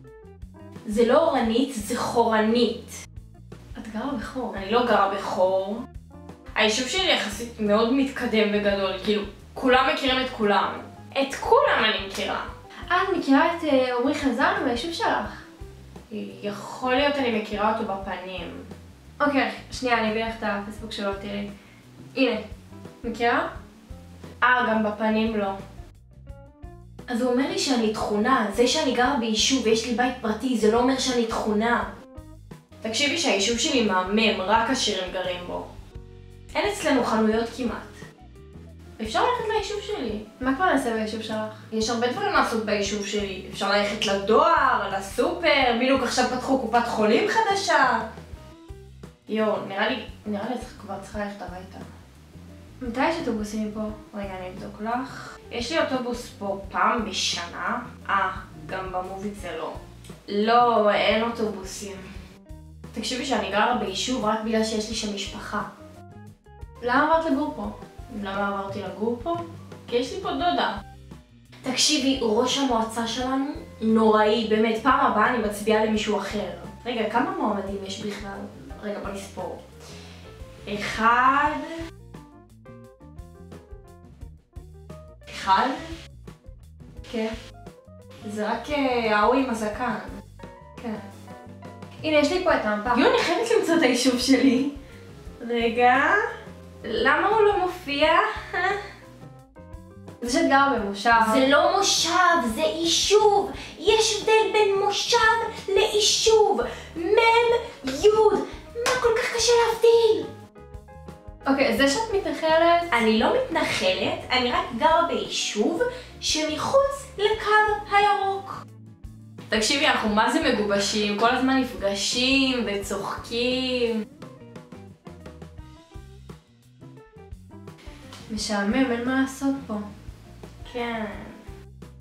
זה לא אורנית, זה חורנית. את גרה בחור. אני לא גרה בחור. היישוב שלי יחסית מאוד מתקדם וגדול, כאילו, כולם מכירים את כולם. את כולם אני מכירה. את מכירה את אה, עמרי חזן מהיישוב שלך? יכול להיות אני מכירה אותו בפנים. אוקיי, שנייה, אני אביא לך את הפייסבוק שלו, תראי. הנה, מכירה? אה, גם בפנים לא. אז הוא אומר לי שאני תכונה, זה שאני גרה ביישוב ויש לי בית פרטי, זה לא אומר שאני תכונה. תקשיבי שהיישוב שלי מהמם, רק עשירים גרים בו. אין אצלנו חנויות כמעט. אפשר ללכת ליישוב שלי. מה כבר נעשה ביישוב שלך? יש הרבה דברים לעשות ביישוב שלי. אפשר ללכת לדואר, לסופר, בדיוק עכשיו פתחו קופת חולים חדשה. יואו, נראה לי, נראה לי כבר צריכה ללכת הביתה. מתי יש אוטובוסים פה? רגע, אני אבדוק לך. יש לי אוטובוס פה פעם בשנה. אה, גם במוביט זה לא. לא, אין אוטובוסים. תקשיבי שאני גרה ביישוב רק בגלל שיש לי שם משפחה. למה עברת לגור פה? למה עברתי לגור פה? כי יש לי פה דודה. תקשיבי, ראש המועצה שלנו נוראי, באמת, פעם הבאה אני מצביעה למישהו אחר. רגע, כמה מועמדים יש בכלל? רגע, בוא נספור. אחד... אחד? כן. זה רק אה, ההוא עם הזקן. כן. הנה, יש לי פה את המפה. יו, אני חייבת למצוא את היישוב שלי. רגע, למה הוא לא מופיע? זה שאת גרה במושב. זה לא מושב, זה יישוב. יש הבדל בין מושב ליישוב. מ' י', מה כל כך קשה להבדיל? אוקיי, זה שאת מתנחלת... אני לא מתנחלת, אני רק גרה ביישוב שמחוץ לקו הירוק. תקשיבי, אנחנו מה זה מגובשים, כל הזמן נפגשים וצוחקים. משעמם, אין מה לעשות פה. כן.